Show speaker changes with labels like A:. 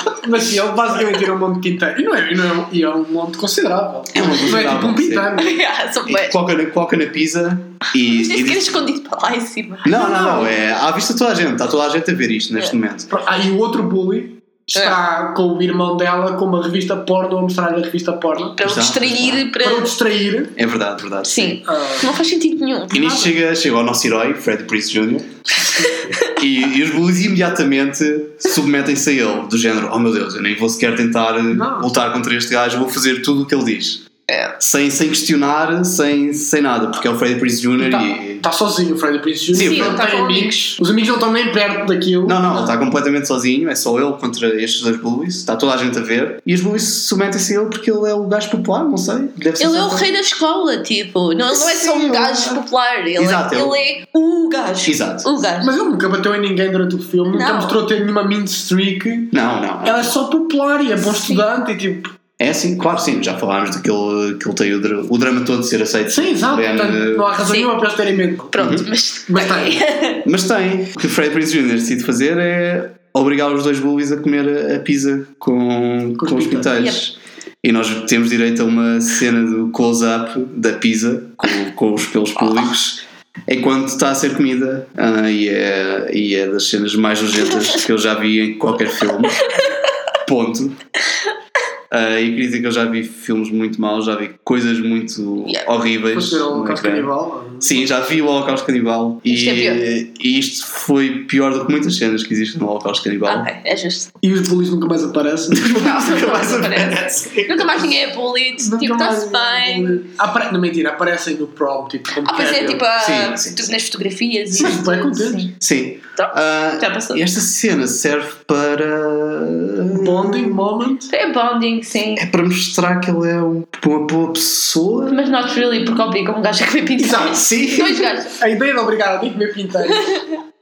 A: Mas sim, ele basicamente tira um monte de quinteiro. E não é, e não é, um- e é um monte considerável.
B: É um monte
A: Não é tipo
B: considerável,
A: um
B: sim.
A: pintar.
C: Ah, São
B: E
C: bem.
B: coloca, na- coloca na pizza e. e
C: Mas nem sequer
B: diz-
C: escondido para lá em cima.
B: Não, não, não, é à vista de toda a gente, está toda a gente a ver isto
C: É.
B: neste momento.
A: Aí Ah, o outro bully está com o irmão dela com uma revista porno a mostrar-lhe a revista porno
C: Para o
B: Está,
C: distrair, para.
A: para o distrair.
B: É verdade, verdade.
C: Sim.
A: Ah,
C: Não faz sentido nenhum.
B: E nisto chega, chega o nosso herói, Fred Priest Jr. e, e os bullies imediatamente submetem-se a ele, do género: Oh meu Deus, eu nem vou sequer tentar eh,
A: Não.
B: lutar contra este gajo, vou fazer tudo o que ele diz.
C: É.
B: Sem, sem questionar, sem, sem nada, porque é o Fred Priest Jr.
C: Então,
A: Está
B: e.
A: está Tá sozinho o Freddy Prince Jr.
B: Sim,
A: ele
B: ele
A: não
C: está
A: tem
C: tá com
A: amigos. Os amigos não estão nem perto daquilo.
B: Não, não, ele está completamente sozinho, é só ele contra estes dois bullies, está toda a gente a ver. E os bullies submetem-se a ele porque ele é o gajo popular, não sei. Deve ser
C: Ele é o
B: certo.
C: rei da escola, tipo. Não, ele não é só
B: Sim,
C: um gajo
B: ele-
C: popular. Ele,
B: Exato,
C: é,
B: ele-
C: ele é o gajo.
B: Exato.
C: O gajo.
A: Mas ele nunca bateu em ninguém durante o filme, nunca
C: Não.
A: mostrou ter nenhuma mean streak.
B: Não, não.
A: Ela é só popular e é bom estudante e tipo.
B: É assim, claro, sim, já falámos daquele que ele tem o, dra- o drama todo de ser aceito.
A: Sim, exato.
B: Bem,
A: Portanto,
B: eh,
A: não há razão
C: Sim.
A: nenhuma para eles terem medo.
B: Uhum,
C: Pronto, mas.
A: Mas tá, é tem.
B: Mas tem. O que o Fred Prince Jr. decide fazer é obrigar os dois bullies a comer a, a pizza com,
A: Com
B: com,
A: os
B: os pintelhos. E nós temos direito a uma cena do close-up da pizza com, com os pelos públicos. Enquanto está a ser comida, Ah, e, é, e é das cenas mais nojentas que eu já vi em qualquer filme. Ponto. Ah, e queria dizer que eu já vi filmes muito maus, já vi coisas muito
C: Yeah.
B: horríveis.
A: Depois
B: no
A: um caso
B: ecrã.
A: canibal.
B: Sim, já vi o Holocausto Canibal e,
C: Isto é pior.
B: e isto foi pior do que muitas cenas que existem no Holocausto Canibal.
C: Ok, é justo.
A: E os bullies nunca mais aparecem.
B: Nunca mais
C: aparece.
B: aparece.
C: Nunca mais ninguém é bullied. Tipo, está-se bem.
A: Apare... Não, mentira, aparecem no prom, tipo, como
C: Ah, pois é,
A: prémio.
C: tipo, ah,
B: é Sim, sim,
C: tu- nas fotografias e.
A: Sim, bem contentes.
C: Sim.
B: Sim.
C: Então,
B: Ah,
C: já passou.
B: esta cena serve para.
A: Um Bonding moment.
C: É bonding, sim.
B: É para mostrar que ele é um- uma boa pessoa.
C: Mas not really, porque obriga um gajo a comer pizza.
A: Exato,
B: sim.
C: Dois gajos.
A: A ideia de obrigar alguém a comer pinteiro.